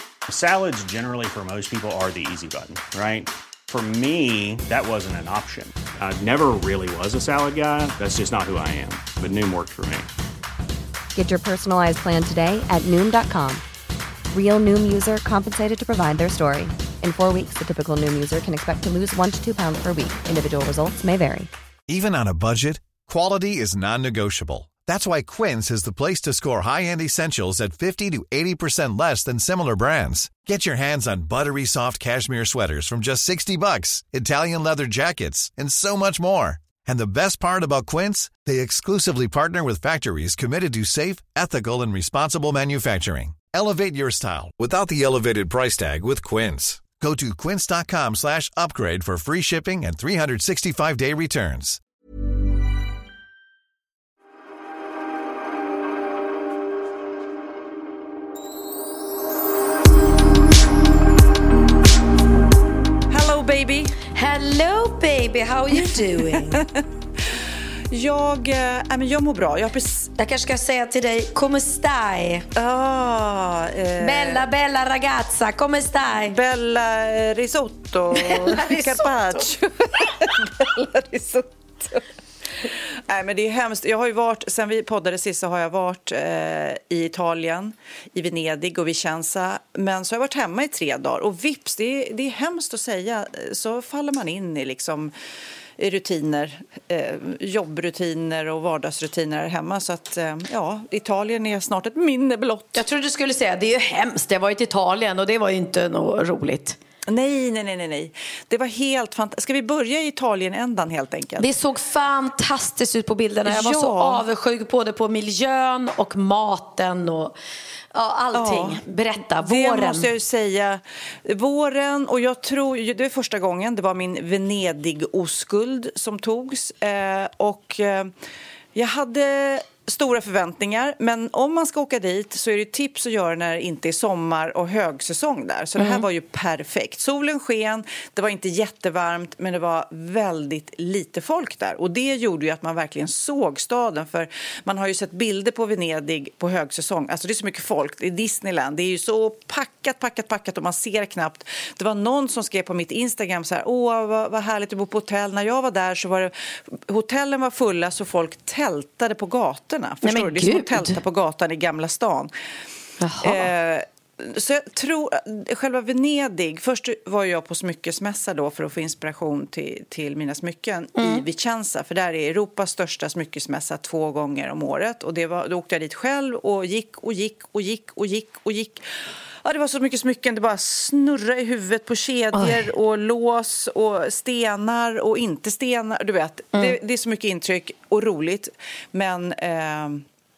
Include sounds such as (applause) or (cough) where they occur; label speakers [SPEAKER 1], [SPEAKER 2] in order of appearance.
[SPEAKER 1] Salads, generally, for most people, are the easy button, right? For me, that wasn't an option. I never really was a salad guy. That's just not who I am. But Noom worked for me.
[SPEAKER 2] Get your personalized plan today at Noom.com. Real Noom user compensated to provide their story. In four weeks, the typical Noom user can expect to lose one to two pounds per week. Individual results may vary.
[SPEAKER 3] Even on a budget, quality is non-negotiable. That's why Quince is the place to score high-end essentials at 50 to 80% less than similar brands. Get your hands on buttery soft cashmere sweaters from just 60 bucks, Italian leather jackets, and so much more. And the best part about Quince, they exclusively partner with factories committed to safe, ethical, and responsible manufacturing. Elevate your style without the elevated price tag with Quince. Go to quince.com slash upgrade for free shipping and 365-day returns.
[SPEAKER 4] Hello baby!
[SPEAKER 5] Hello baby, how are you doing? (laughs)
[SPEAKER 4] Jag, äh, men jag mår bra. Jag, precis,
[SPEAKER 5] Jag kanske ska säga till dig, come stai?
[SPEAKER 4] ah, eh,
[SPEAKER 5] Bella, bella ragazza, come stai?
[SPEAKER 4] Bella eh, risotto. (laughs)
[SPEAKER 5] risotto.
[SPEAKER 4] Carpaccio. (laughs) Bella risotto. Nej men det är hemskt. Jag har ju varit, sen vi poddade sist så har jag varit eh, i Italien, i Venedig och Vicenza. Men så har jag varit hemma i tre dagar och vips, det är, det är hemskt att säga, så faller man in i liksom rutiner, eh, jobbrutiner och vardagsrutiner här hemma. Så att eh, ja, Italien är snart ett minne blott.
[SPEAKER 5] Jag trodde du skulle säga, det är ju hemskt, jag har varit i Italien och det var ju inte något roligt.
[SPEAKER 4] Nej, nej, nej, nej. Det var helt fantastiskt. Ska vi börja i Italien-ändan helt enkelt?
[SPEAKER 5] Det såg fantastiskt ut på bilderna. Jag var så
[SPEAKER 4] Ja.
[SPEAKER 5] avundsjuk både på miljön och maten och ja, allting. Berätta,
[SPEAKER 4] Det
[SPEAKER 5] våren.
[SPEAKER 4] måste jag ju säga. Våren, och jag tror, det är första gången, det var min Venedig-oskuld som togs. Eh, och eh, jag hade stora förväntningar, men om man ska åka dit så är det tips att göra när det inte är sommar och högsäsong där. Så det här var ju perfekt. Solen sken, det var inte jättevarmt, men det var väldigt lite folk där. Och det gjorde ju att man verkligen såg staden, för man har ju sett bilder på Venedig på högsäsong. Alltså det är så mycket folk, det är Disneyland, det är ju så packat, packat, packat och man ser knappt. Det var någon som skrev på mitt Instagram så här, åh vad, vad härligt att bo på hotell. När jag var där så var det, hotellen var fulla så folk tältade på gatorna. Förstår
[SPEAKER 5] men
[SPEAKER 4] du? Det är som att tälta på gatan i Gamla stan. Eh, så jag tror, själva Venedig, först var jag på smyckesmässa då för att få inspiration till, till mina smycken
[SPEAKER 5] Mm.
[SPEAKER 4] i Vicenza, för där är Europas största smyckesmässa två gånger om året. Och det var, då åkte jag dit själv och gick och gick och gick och gick och gick. Ja, det var så mycket smycken, det bara snurrade i huvudet på kedjor
[SPEAKER 5] Oj.
[SPEAKER 4] och lås och stenar och inte stenar. Du vet,
[SPEAKER 5] Mm.
[SPEAKER 4] det, det är så mycket intryck och roligt. Men... Eh,